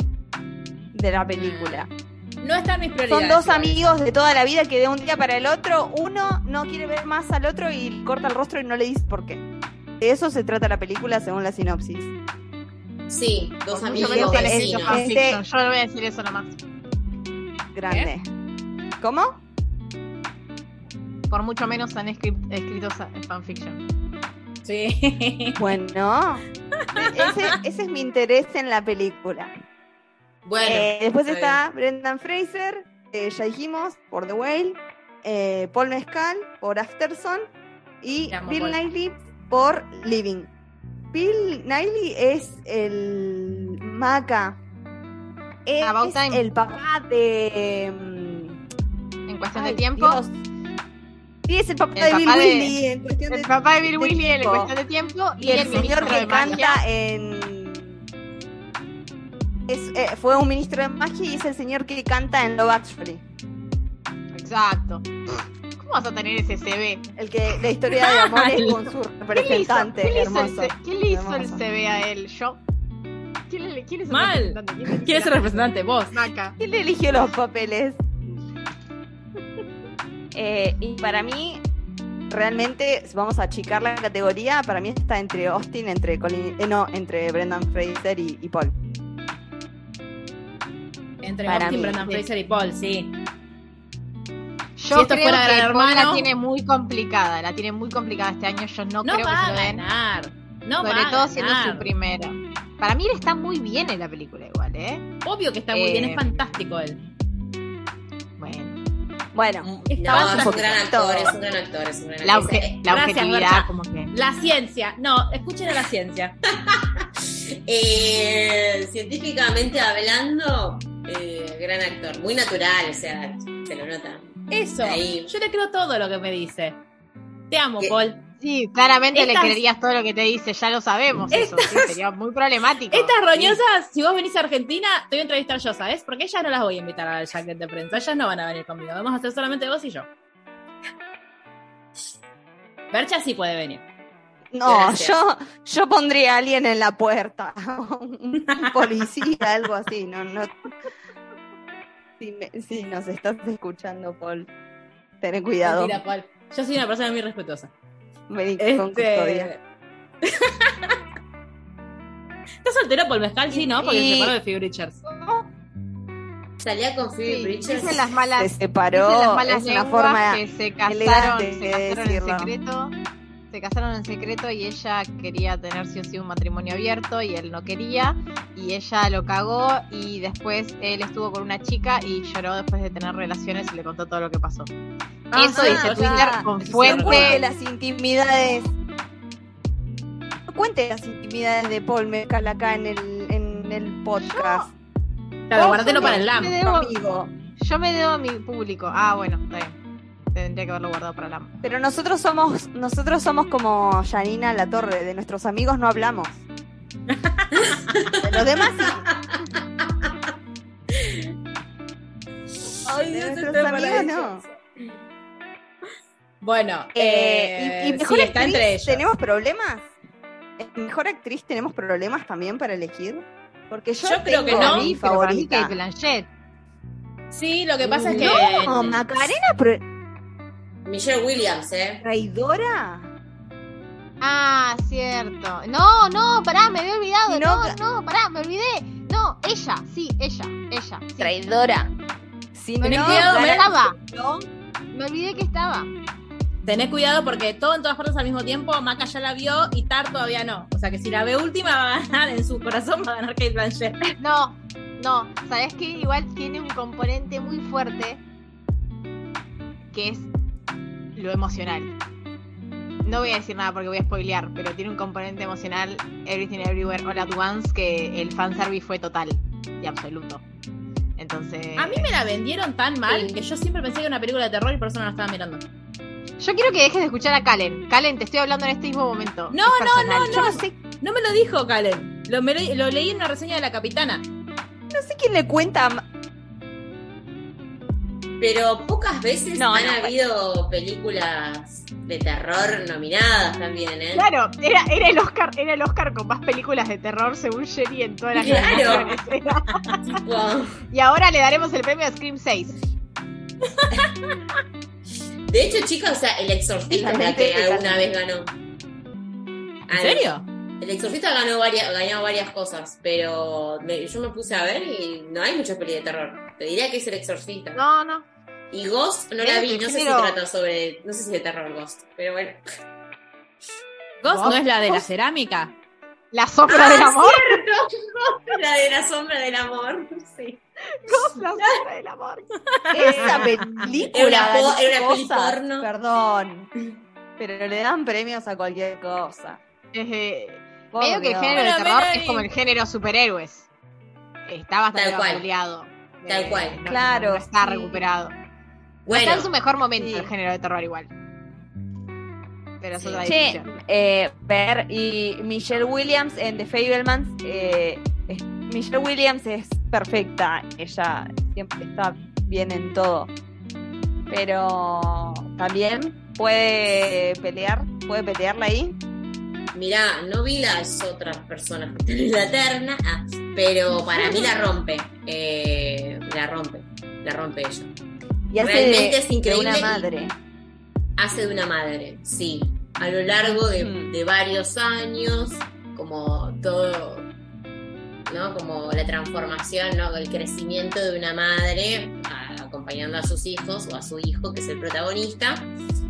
de la película. No están mis prioridades. Son dos amigos de toda la vida que de un día para el otro, uno no quiere ver más al otro y corta el rostro y no le dice por qué. De eso se trata la película según la sinopsis. Sí, dos amigos. Yo le voy a decir eso nomás. Grande. ¿Cómo? Por mucho menos han escri- escrito sa- fanfiction. Sí. Bueno, ese, ese es mi interés en la película. Bueno, Eh, después está está Brendan Fraser, eh, ya dijimos, por The Whale, eh, Paul Mescal por Afterson y Bill Paul. Nighy por Living. Bill Nighy es el Maca. Es About Time. el papá de. mm, En cuestión ay, de tiempo, Dios. Sí, es el papá El de Bill de- Willy en cuestión el de papá de Bill Willy en cuestión de tiempo y, y el, señor que canta en es, eh, fue un ministro de magia y es el señor que canta en Love Actually Exacto. ¿Cómo vas a tener ese CV? el que la historia de amor es con su ¿Quién le hizo, representante quién le hizo el, hermoso quién le hizo el. CV a él? ¿Yo? ¿Quién, le- quién es el Mal. representante? ¿Quién, le- ¿Quién es el representante? Vos. Maca. ¿Quién le eligió los papeles? Eh, y para mí realmente si vamos a achicar la categoría para mí está entre Austin entre Colin, eh, no entre Brendan Fraser y, y Paul Entre Para Austin, mí, Brendan sí. Fraser y Paul, sí. Yo esto creo fuera que Gran Paul la Hermano- tiene muy complicada. La tiene muy complicada este año. Yo no, No, creo que va se a lo den. ganar. No sobre va todo a siendo su primera. Para mí él está muy bien en la película igual, ¿eh? Obvio que está muy bien, Eh, es fantástico él. Bueno. bueno Está No, es un gran actor, es un gran actor, es un gran La, actor. obje- la Gracias, objetividad, Berta. como que. La ciencia. No, escuchen a la ciencia. Eh, científicamente hablando, eh, gran actor, muy natural, o sea, se lo nota. Eso. Ahí. Yo le creo todo lo que me dice. Te amo, ¿Qué? Paul. Sí, claramente Estas- le creerías todo lo que te dice, ya lo sabemos. Eso, sí, sería muy problemático. Estas Sí. roñosas, si vos venís a Argentina, te voy a entrevistar yo, ¿sabes? Porque ellas no las voy a invitar al jacket de prensa. Ellas no van a venir conmigo. Vamos a hacer solamente vos y yo. Bercha sí puede venir. No, Gracias. yo, yo pondría a alguien en la puerta, un policía, algo así, no, no. Si, me- si nos estás escuchando, Paul, ten cuidado, Mentira, Paul. Yo soy una persona muy respetuosa. Vení con custodia. Este... ¿Estás soltero por mezcal? Sí, ¿no? Porque Y- se separó de Phoebe Richards. Salía con Phoebe Sí, dicen las malas, Se dicen separó, las malas es una forma que se casaron, se casaron en secreto. Se casaron en secreto y ella quería tener sí o sí un matrimonio abierto y él no quería y ella lo cagó y después él estuvo con una chica y lloró después de tener relaciones y le contó todo lo que pasó. Ah, Eso sí, dice yo- Twitter con No cuente fuente. las intimidades. No cuente las intimidades de Paul Mezcal acá en el, en el podcast. Claro, guárdatelo para el me LAM. debo- amigo. Yo me debo a mi público. Ah, bueno, está bien. Tendría que haberlo guardado para la. Pero nosotros somos, nosotros somos como Janina La Torre, de nuestros amigos no hablamos. De los demás sí. no. Bueno, Eh, y, y eh, mejor sí, está actriz, entre ellos. ¿tenemos problemas? ¿En ¿Mejor actriz tenemos problemas también para elegir? Porque yo, Yo creo que no, mi favorita. Blanchett. Sí, lo que pasa es que. No, Macarena Pro- Michelle Williams, ¿eh? traidora. Ah, cierto. No, no, pará, me había olvidado. No, No, no, pará, me olvidé. No, ella, sí, ella, ella. sí. Traidora. Tenés no, no, Me olvidé que estaba. Tenés cuidado porque todo en todas partes al mismo tiempo, Maca ya la vio y Tar todavía no. O sea que si la ve última va a ganar en su corazón, va a ganar Kate Blanchett. No, no, ¿sabes qué? Igual tiene un componente muy fuerte que es lo emocional. No voy a decir nada porque voy a spoilear, pero tiene un componente emocional Everything Everywhere All at Once que el fanservice fue total y absoluto. Entonces, A mí me la vendieron tan mal Sí. que yo siempre pensé que era una película de terror y por eso no la estaba mirando. Yo quiero que dejes de escuchar a Kalen. Kalen, te estoy hablando en este mismo momento. No, Es no, personal. no, no. sé No me lo dijo Kalen. Lo, me lo, lo leí en una reseña de la capitana. no sé quién le cuenta. Pero pocas veces No, han no, habido películas de terror nominadas también, ¿eh? Claro, era, era el Oscar, era el Oscar con más películas de terror según Sherry en todas las Claro. Tipo, Y ahora le daremos el premio a Scream 6. de hecho, chicos, o sea, El Exorcista es la que alguna vez ganó. ¿En serio? El Exorcista ganó varias, ganó varias cosas, pero me- yo me puse a ver y no hay muchas películas de terror. Te diría que es El Exorcista. No, no. Y Ghost no la vi, no sé si trata sobre, no sé si de terror Ghost, pero bueno. ¿Ghost no es la de la cerámica? La sombra Ah, del amor. La de la sombra del amor, sí. Del amor. Esa Era película. una era una porno. Perdón. Pero le dan premios a cualquier cosa. Eh, Por medio que el género de terror es como el género superhéroes. Está bastante Tal cual. vapuleado. Tal Eh, cual. no- Claro, No está sí. recuperado. Bueno, está en su mejor momento Sí. el género de terror igual. Pero es Sí. otra Che. Eh, ver, y Michelle Williams en The Fablemans, eh, es- Michelle Williams es perfecta, ella siempre está bien en todo, pero también puede pelear, puede pelearla ahí. mirá, no vi las otras personas en la terna, ah, pero para mí la rompe. eh, la rompe, la rompe ella. Y hace Realmente de, es increíble de una madre. Hace de una madre, sí. A lo largo de, Mm. de varios años, como todo, ¿no? Como la transformación, ¿no? El crecimiento de una madre a- acompañando a sus hijos o a su hijo, que es el protagonista.